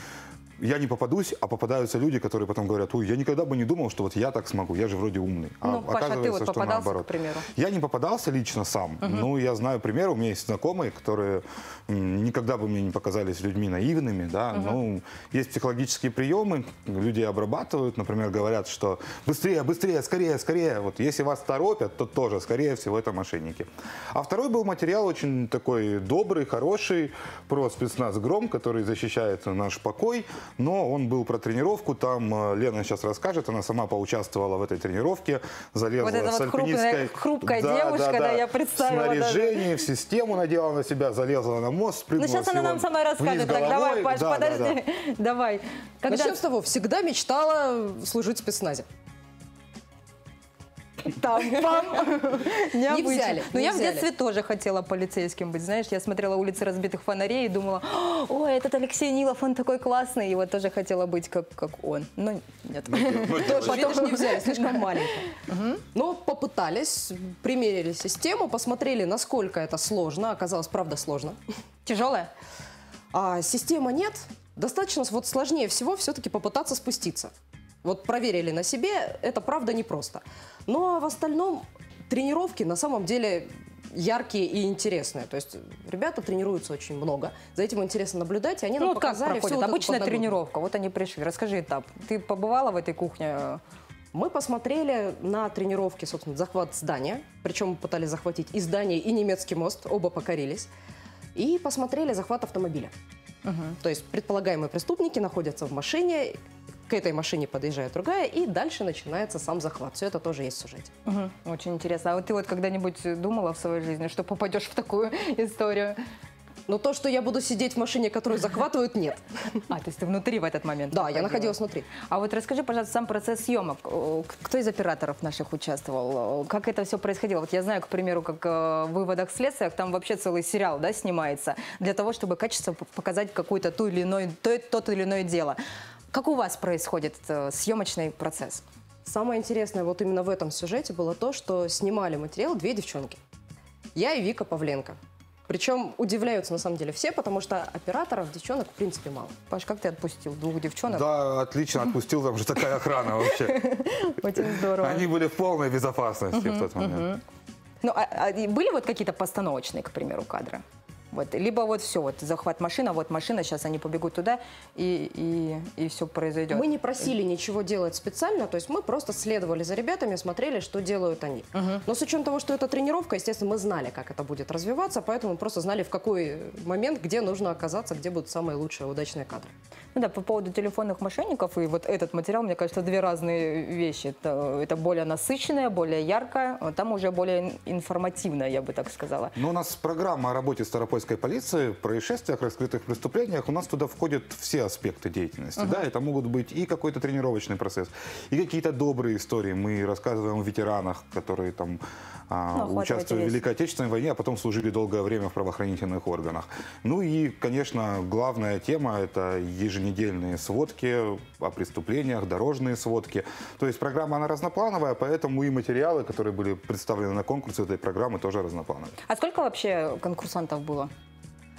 я не попадусь, а попадаются люди, которые потом говорят, ой, я никогда бы не думал, что вот я так смогу, я же вроде умный. А ну, Паша, оказывается, ты вот что наоборот. к примеру? Я не попадался лично сам, угу. ну, я знаю примеры, у меня есть знакомые, которые никогда бы мне не показались людьми наивными, да, угу. ну, есть психологические приемы, люди обрабатывают, например, говорят, что быстрее, быстрее, скорее, скорее, вот если вас торопят, то тоже, скорее всего, это мошенники. А второй был материал очень такой добрый, хороший, про спецназ «Гром», который защищает наш покой, но он был про тренировку, там э, Лена сейчас расскажет, она сама поучаствовала в этой тренировке, залезла вот эта с вот хрупкая, хрупкая да, девушка, да, да, я представила. Снаряжение, в систему надела на себя, залезла на мост, Ну сейчас она нам сама расскажет, так давай, Паш, да, подожди, да, да. давай. Когда... Начнем с того, всегда мечтала служить в спецназе. Там, пам. Не взяли. Но я в детстве тоже хотела полицейским быть. Знаешь, я смотрела улицы разбитых фонарей и думала, ой, этот Алексей Нилов, он такой классный. И вот тоже хотела быть как, как он. Но нет. Потом не взяли, слишком маленькая. Но попытались, примерили систему, посмотрели, насколько это сложно. Оказалось, правда, сложно. Тяжелая? А система нет, Достаточно вот сложнее всего все-таки попытаться спуститься. Вот проверили на себе, это правда непросто. Но в остальном тренировки на самом деле яркие и интересные. То есть ребята тренируются очень много. За этим интересно наблюдать, и они Ну, нам вот как показали всю проходит? Обычная тренировка. Вот они пришли. Расскажи этап. Ты побывала в этой кухне? Мы посмотрели на тренировке, собственно, захват здания. Причем пытались захватить и здание, и немецкий мост. Оба покорились. И посмотрели захват автомобиля. То есть предполагаемые преступники находятся в машине, к этой машине подъезжает другая, и дальше начинается сам захват. Все это тоже есть в сюжете. Мгм. Очень интересно. А вот ты вот когда-нибудь думала в своей жизни, что попадешь в такую историю? Но то, что я буду сидеть в машине, которую захватывают, нет. А, то есть ты внутри в этот момент? Да, я находилась. внутри. А вот расскажи, пожалуйста, сам процесс съемок. Кто из операторов наших участвовал? Как это все происходило? Вот я знаю, к примеру, как э, в «Выводах следствиях» там вообще целый сериал да, снимается для того, чтобы качественно п- показать какое-то то или иное, то, тот или иное дело. Как у вас происходит э, съемочный процесс? Самое интересное вот именно в этом сюжете было то, что снимали материал две девчонки. Я и Вика Павленко. Причем удивляются на самом деле все, потому что операторов девчонок в принципе мало. Паш, как ты отпустил двух девчонок? Да, отлично, отпустил, там же такая охрана вообще. Очень здорово. Они были в полной безопасности в тот момент. Ну, а- а были вот какие-то постановочные, к примеру, кадры? Вот, либо вот все, вот захват машина, вот машина, сейчас они побегут туда, и, и, и все произойдет. Мы не просили ничего делать специально, то есть мы просто следовали за ребятами, смотрели, что делают они. Но с учетом того, что это тренировка, естественно, мы знали, как это будет развиваться, поэтому мы просто знали, в какой момент, где нужно оказаться, где будут самые лучшие удачные кадры. Ну да, по поводу телефонных мошенников и вот этот материал, мне кажется, две разные вещи. Это, это более насыщенное, более яркое, а там уже более информативное, я бы так сказала. Ну, у нас программа о работе Старопольской полиции, происшествиях, раскрытых преступлениях. У нас туда входят все аспекты деятельности. Да, это могут быть и какой-то тренировочный процесс, и какие-то добрые истории. Мы рассказываем о ветеранах, которые там а, Ну, участвовали в. Великой Отечественной войне, а потом служили долгое время в правоохранительных органах. Ну и, конечно, главная тема – это еженедельные сводки о преступлениях, дорожные сводки. То есть программа, она разноплановая, поэтому и материалы, которые были представлены на конкурсе этой программы, тоже разноплановые. А сколько вообще конкурсантов было?